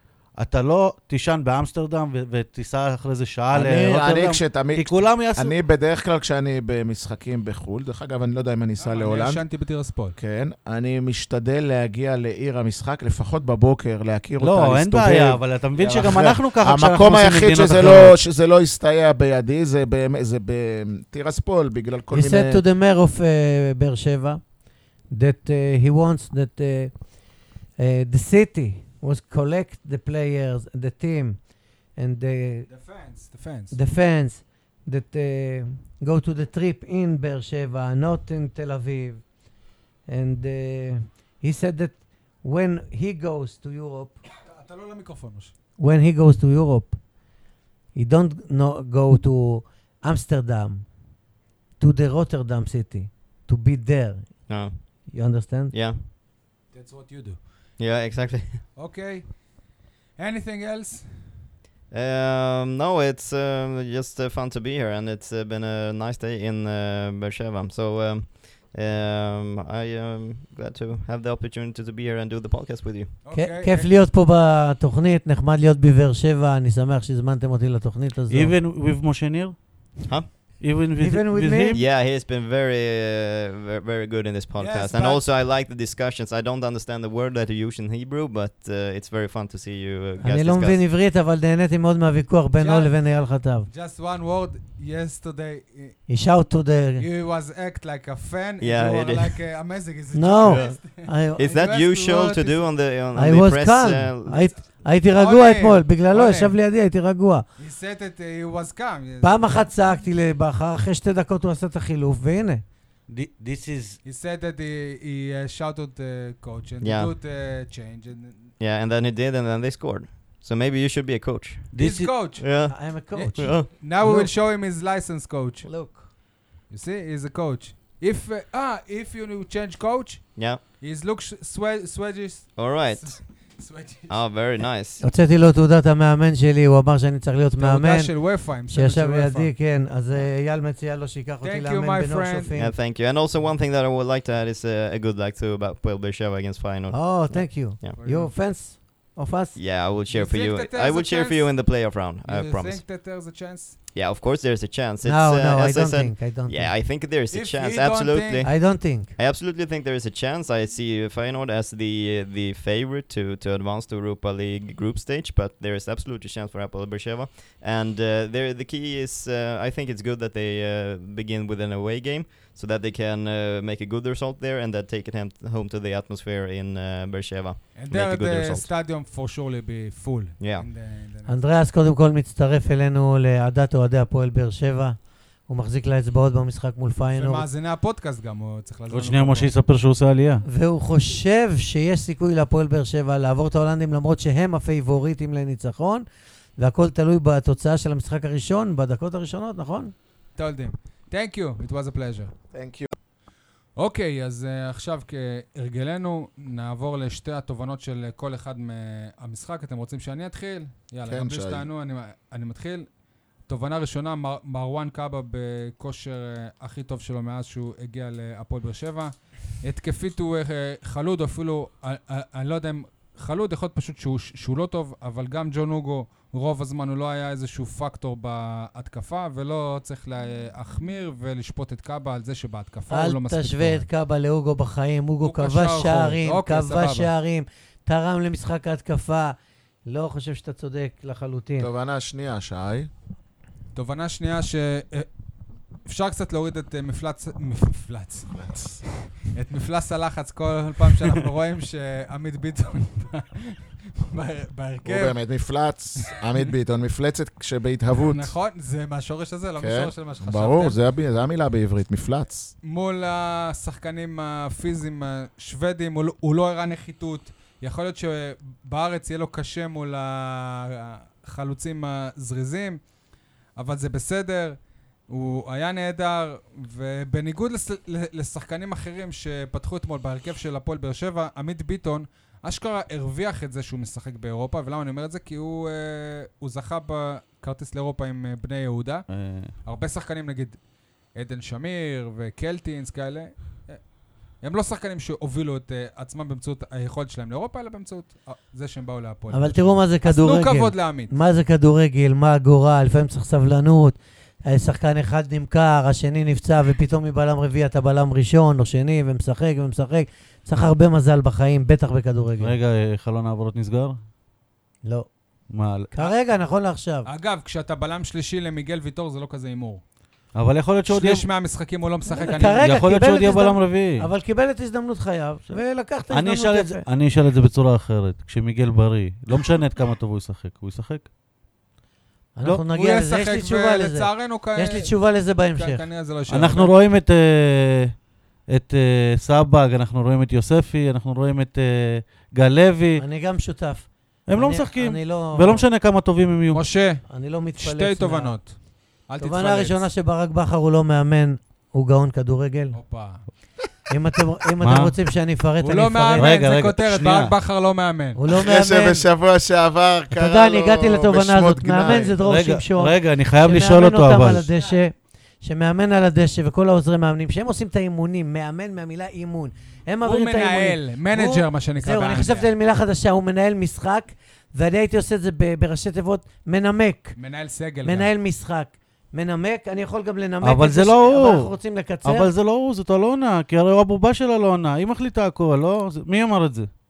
אתה לא תישן באמסטרדם ו- ותיסע אחרי זה שעה אני- אני לרוטרדם, כשתמיד... כי כולם יעשו... אני בדרך כלל כשאני במשחקים בחו"ל, דרך אגב, אני לא יודע אם אני אסע אני להולנד, ישנתי בטירספול. כן, אני משתדל להגיע לעיר המשחק, לפחות בבוקר, להכיר אותה, לא, אין להסתובב. בעיה, אבל אתה מבין שגם אחרי- אנחנו ככה, כשאנחנו המקום עושים היחיד מדינות שזה אחרות. לא, שזה לא הסתייע בידי זה באמת- זה בטירספול, בגלל He כל said to מיני... the mayor of uh, Beer Sheva that uh, he wants that uh, uh, the city was collect the players, the team, and אה, the דפנס, דפנס. the fans that uh, go to the trip in Beer Sheva, not in Tel Aviv. And uh, he said that when he goes to Europe, אתה לא למיקרופון, משה. when he goes to Europe, he don't no, go to Amsterdam, to the Rotterdam city, to be there. No. You understand? Yeah. That's what you do. Yeah, exactly. אוקיי. anything else? Um, no, it's um, just uh, fun to be here, and it's uh, been a nice day in uh, Beersheba. So um, um, I am glad to have the opportunity to be here and do the podcast with you. אוקיי. כיף להיות פה בתוכנית, נחמד להיות בבאר שבע, אני שמח שהזמנתם אותי לתוכנית הזו. Even with משה ניר? Huh? Even with, Even with me? him? Yeah, he's been very, uh, ver- very good in this podcast, Yes, and but- also I like the discussions. I don't understand the word that you use in Hebrew, but uh, it's very fun to see you uh, guys אני לא discuss. מבין עברית, אבל נהניתי מאוד מהוויכוח בינו Yeah. לבין אייל חטב. Just one word. Yesterday, eh, He shout to the... you was act like a fan. Yeah, you he were did. like eh, amazing. It's No. just- I- Is that Invest usual word to is- do on the on I the was press? calm. uh, הייתי- הייתי עונה. רגוע אתמול, בגללו עונה. ישב לידי, הייתי רגוע. He said that eh, he was calm. פעם אחת צעקתי לבכר, אחרי שתי דקות הוא עשה את החילוף, והנה. Thi- This is He said that he, he uh, shouted the coach and Yeah. do the change. And yeah, and then he did, and then they scored. So maybe you should be a coach. this his is coach. Yeah. I'm a coach. Yeah. Now we Look. will show him his license coach. Look. You see, he's a coach. If uh, ah, if you change coach, Yeah. he's look Swedish. Swedish. All right. Swedish. Oh, very nice. הוצאתי לו תעודת המאמן שלי, הוא אמר שאני צריך להיות מאמן. תעודה של וופא, עם סמל של שישב וופא. לידי, כן, אז אה, אייל מציע לו שייקח אותי Thank you, לאמן my בנוער friend. שופטים. Yeah, thank you. And also one thing that I would like to add is uh, a good luck to about Puel Bercheva against Feyenoord. Oh, thank you. Yeah. You fans of us? Yeah, I will cheer You for think you. that I there's will a cheer for you chance? in the playoff round. I you promise. think that there's a chance? Yeah, of course there's a chance. It's, No, uh, no, as I I don't said, think. I don't think. Yeah, I think there is a If chance. you don't Absolutely, think- I, I don't think. absolutely think there is a chance. I see Feyenoord as the the favorite to to advance to Europa League group stage, but there is absolutely a chance for Apple Bercheva. And uh, there, the key is, uh, I think it's good that they uh, begin with an away game so that they can uh, make a good result there and that take it hem- home to the atmosphere in uh, Bercheva. And Make there a good the result. stadium for surely be full. Yeah. In the, in the אנדריאס קודם כל מצטרף אלינו לעדת אוהדי הפועל באר שבע. הוא מחזיק לה אצבעות במשחק מול פיינורד. ומאזיני הפודקאסט גם, הוא צריך לעזור. עוד לנו שנייה פה. משה יספר שהוא עושה עלייה. והוא חושב שיש סיכוי להפועל באר שבע לעבור את ההולנדים למרות שהם הפייבוריטים לניצחון. והכל תלוי בתוצאה של המשחק הראשון, בדקות הראשונות, נכון? told him. Thank you, it was a pleasure. Thank you. אוקיי, אז אה, עכשיו כהרגלנו, נעבור לשתי התובנות של אה, כל אחד מהמשחק. אתם רוצים שאני אתחיל? יאללה, כן, גם בלי שי. שתענו, אני, אני מתחיל. תובנה ראשונה, מר, מרואן קאבה בכושר אה, הכי טוב שלו מאז שהוא הגיע להפועל באר שבע. התקפית הוא אה, חלוד, אפילו, אה, אה, אני לא יודע אם חלוד, יכול להיות פשוט שהוא, שהוא לא טוב, אבל גם ג'ון הוגו, רוב הזמן הוא לא היה איזשהו פקטור בהתקפה, ולא צריך להחמיר ולשפוט את קאבה על זה שבהתקפה הוא לא אל מספיק טוב. תשווה את קאבה להוגו בחיים. הוגו הוא כבש קשר אחורי. שערים, אוקיי, סבבה. כבש שערים, תרם למשחק ההתקפה. לא חושב שאתה צודק לחלוטין. תובנה שנייה, שי. תובנה שנייה ש... אה, אפשר קצת להוריד את אה, מפלץ... מפלץ. את מפלס הלחץ כל פעם שאנחנו רואים שעמית ביטון בה- הוא בהרכב. באמת מפלץ, עמית ביטון, מפלצת שבהתהוות. נכון, זה מהשורש הזה, לא כן, מהשורש של מה שחשבתם. ברור, זה הב- זה המילה בעברית, מפלץ. מול השחקנים הפיזיים השוודים, הוא לא- הוא לא הראה נחיתות. יכול להיות שבארץ יהיה לו קשה מול החלוצים הזריזים, אבל זה בסדר. הוא היה נהדר, ובניגוד לס- ל- לשחקנים אחרים שפתחו אתמול בהרכב של הפועל באר שבע, עמית ביטון אשכרה הרוויח את זה שהוא משחק באירופה, ולמה אני אומר את זה? כי הוא, אה, הוא זכה בכרטיס לאירופה עם אה, בני יהודה. אה, הרבה שחקנים, נגיד עדן שמיר וקלטינס כאלה, אה, הם לא שחקנים שהובילו את אה, עצמם באמצעות היכולת שלהם לאירופה, אלא באמצעות אה, זה שהם באו להפועל. אבל תראו מה זה כדורגל. תנו כבוד לעמית. מה זה כדורגל, מה הגורל, לפעמים צריך סבלנות. אה, שחקן אחד נמכר, השני נפצע, ופתאום מבלם רביעי אתה בלם ראשון או שני, ומשחק ומשחק. צריך הרבה מזל בחיים, בטח בכדורגל. רגע, אה, חלון העברות נסגר? לא. מה, על- כרגע, נכון לעכשיו. אה, אגב, כשאתה בלם שלישי למיגל ויטור זה לא כזה הימור. אבל יכול להיות שעוד יהיה... שליש מהמשחקים הוא לא משחק. בסדר, אני- כרגע- רגע, יכול להיות קיבל שעוד את יהיה הזדמנות. בלם רביעי. אבל קיבל את הזדמנות חייו, ולקח את אה. אני ההזדמנות אשאל את זה- יפה. אני אשאל את זה בצורה אחרת. כשמיגל בריא, לא משנה עד כמה טוב הוא ישחק, הוא ישחק? לא, הוא אנחנו נגיע לזה, יש לי ישחק, תשובה לזה. ולצערנו כ- יש לי תשובה לזה כ- בהמשך. כנראה זה לא יישאר. אנחנו רואים את, אה, את אה, סבג, אנחנו רואים את יוספי, אנחנו רואים את אה, גל לוי, אני גם שותף. הם לא אני- משחקים, אני לא- ולא משנה כמה טובים הם יהיו. משה, אני לא מתפלץ. שתי מה- תובנות. אל תתפלץ. תובנה ראשונה שברק בכר הוא לא מאמן, הוא גאון אוקיי. כדורגל. הופה. אם אתם אם מה? אתם רוצים שאני אפרט, הוא אני לא אפרט. מאמן, רגע, זה רגע, כותרת, שנייה. ברק בכר לא מאמן. הוא לא אחרי מאמן. שבשבוע שעבר קרא אתה לו יודע, אני הגעתי לתובנה בשמות הזאת. מאמן גנאי. זה דרור רגע, שמשון. רגע, אני חייב לשאול שמאמן אותו אותם אבל. על הדשא, שמאמן על הדשא וכל העוזרי מאמנים, שהם עושים את האימונים, מאמן מהמילה אימון. הם הוא מעבירים את האימונים. מנהל, מנג'ר, מה שנקרא. זהו, אני באנגליה. חשבתי על מילה חדשה, הוא מנהל משחק, ואני הייתי עושה את זה ב- בראשי תיבות, מנמק. מנהל סגל. גם. מנהל משחק. מנמק, אני יכול גם לנמק אבל את זה לא ש- הוא. אבל אנחנו רוצים לקצר. אבל זה לא הוא, זאת אלונה, כי הרי הוא הבובה של אלונה, היא מחליטה הכל, לא? זה- מי אמר את זה?